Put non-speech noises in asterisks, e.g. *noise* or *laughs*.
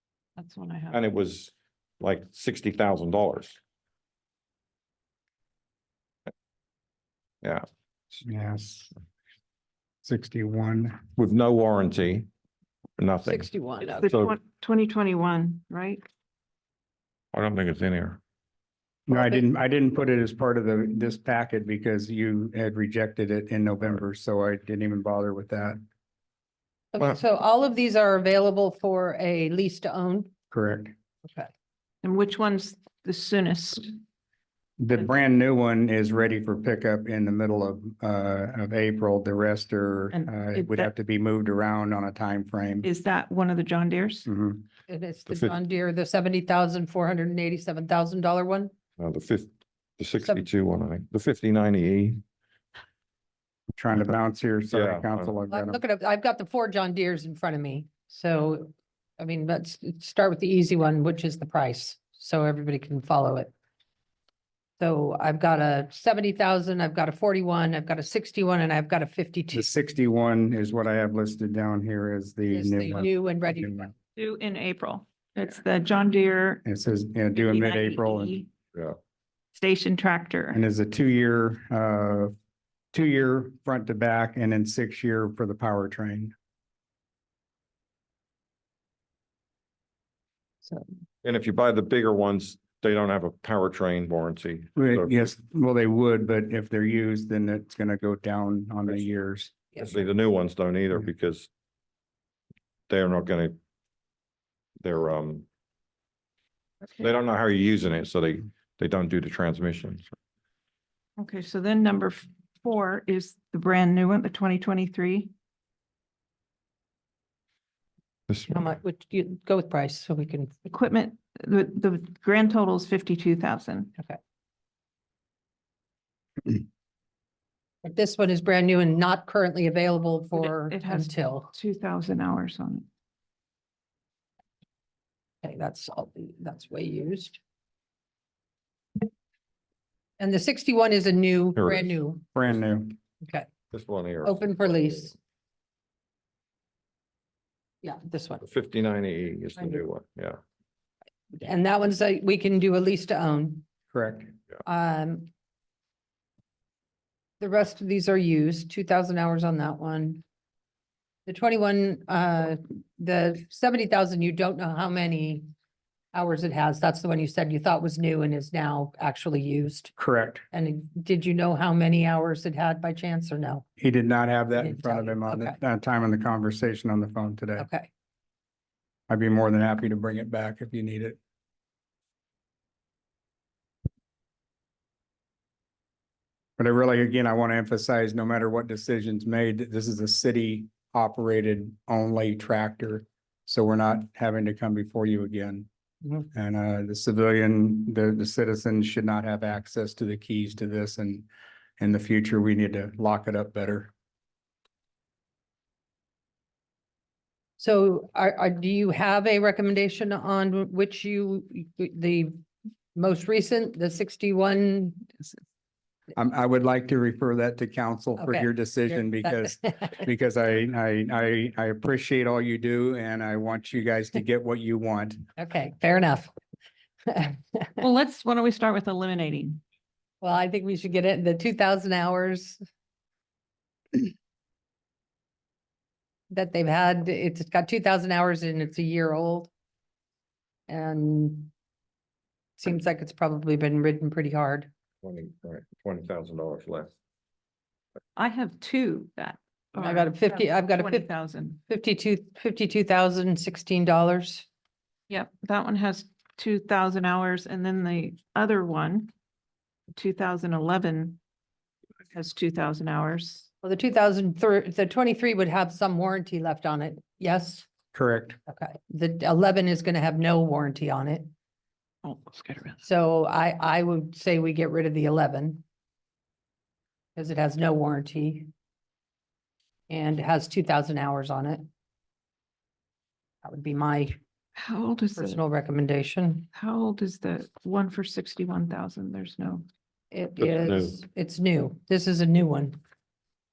That's one I and have. it was like sixty thousand dollars. Yes. Sixty-one, with no warranty, nothing. Sixty-one. It's okay. the so- twen- 2021, right? I don't think it's in here. no, I Okay. didn't, I didn't put it as part of the, this packet because you had rejected it in November, so I didn't even bother with that, Well- Okay, so all of these are available for a lease to own. correct? Okay. And which one's the soonest? The Okay. brand new one is ready for pickup in the middle of, uh, of April. The rest are, And uh, it- would that- have to be moved around on a time frame. Is that one of the John Deere's? Mhm. And it's The the fif- John Deere, the seventy thousand, four hundred and eighty-seven thousand dollar one. Uh, the fifth, the Seven- sixty-two one, I think, the fifty-nine E. Trying to bounce here, Yeah, sorry, uh, council. I've got I'm 'em. looking up, I've got the four John Deeres in front of me. So, I mean, let's start with the easy one, which is the price, so everybody can follow it. So I've got a seventy thousand, I've got a forty-one, I've got a sixty-one, and I've got a fifty-two. The sixty-one is what I have listed down here as the Is the new one. new and ready. to New go. one. Due in April. It's the John Deere. It says, you know, due in 59E mid-April and, Yeah. Station tractor. and is a two-year, uh, two-year front to back and then six-year for the powertrain. So And if you buy the bigger ones, they don't have a powertrain warranty. So- Well, Yes, well, they would, but if they're used, then it's gonna go down on the Yes. years. yeah. See, the new ones don't either Yeah. because they're not gonna, they're, um, they don't know how you're using it, so they, they don't do the transmission. Okay, so then number f- four is the brand new one, the twenty twenty-three. This- How much, would you go with price so we can, Equipment, the, the grand total is fifty-two thousand. but this one is brand new and not currently available But it- for it has- until, Two thousand hours on it. okay, that's, all. that's way used. And the sixty-one is a new, Here it brand is. new, Brand new. okay, This one here. open for lease. Yeah, this one, Fifty-nine E is the Right. new one, yeah. and that one's, uh, we can do a lease to own, Correct. um. The rest of these are used, two thousand hours on that one. The twenty-one, uh, the seventy thousand, you don't know how many hours it has. That's the one you said you thought was new and is now actually used. Correct. And did you know how many hours it had by chance or no? He did not have that in Didn't front tell of you. him on the, Okay. that time in the conversation on the phone today. Okay, I'd be more than happy to bring it back if you need it. But I really, again, I want to emphasize, no matter what decision's made, that this is a city operated only tractor. So we're not having to come before you again. Mhm. And uh, the civilian, the, the citizens should not have access to the keys to this and in the future, we need to lock it up better. so are, are, do you have a recommendation on which you, the most recent, the sixty-one? Um, I would like to refer that to council for Okay. your decision *laughs* because because I, I, I, I appreciate all you do and I want you guys to get what you want. Okay, fair enough. *laughs* Well, let's, why don't we start with eliminating? Well, I think we should get it, the two thousand hours *clears throat* that they've had, it's got two thousand hours and it's a year old. And seems like it's probably been ridden pretty hard. Twenty, right, twenty thousand dollars less. I have two that. I got a 50 I've got a 50 Twenty thousand. Fifty-two, fifty-two thousand sixteen dollars. Yep, that one has two thousand hours and then the other one, two thousand eleven has two thousand hours. Well, the two thousand thir- the twenty-three would have some warranty left on it, yes? Correct. Okay, the eleven is gonna have no warranty on it. Oh, let's get around. So I, I would say we get rid of the eleven. Cause it has no warranty. And it has two thousand hours on it. That would be my How old is the, personal recommendation. how old is the one for sixty-one thousand? There's no, It That's new. is, it's new. This is a new one.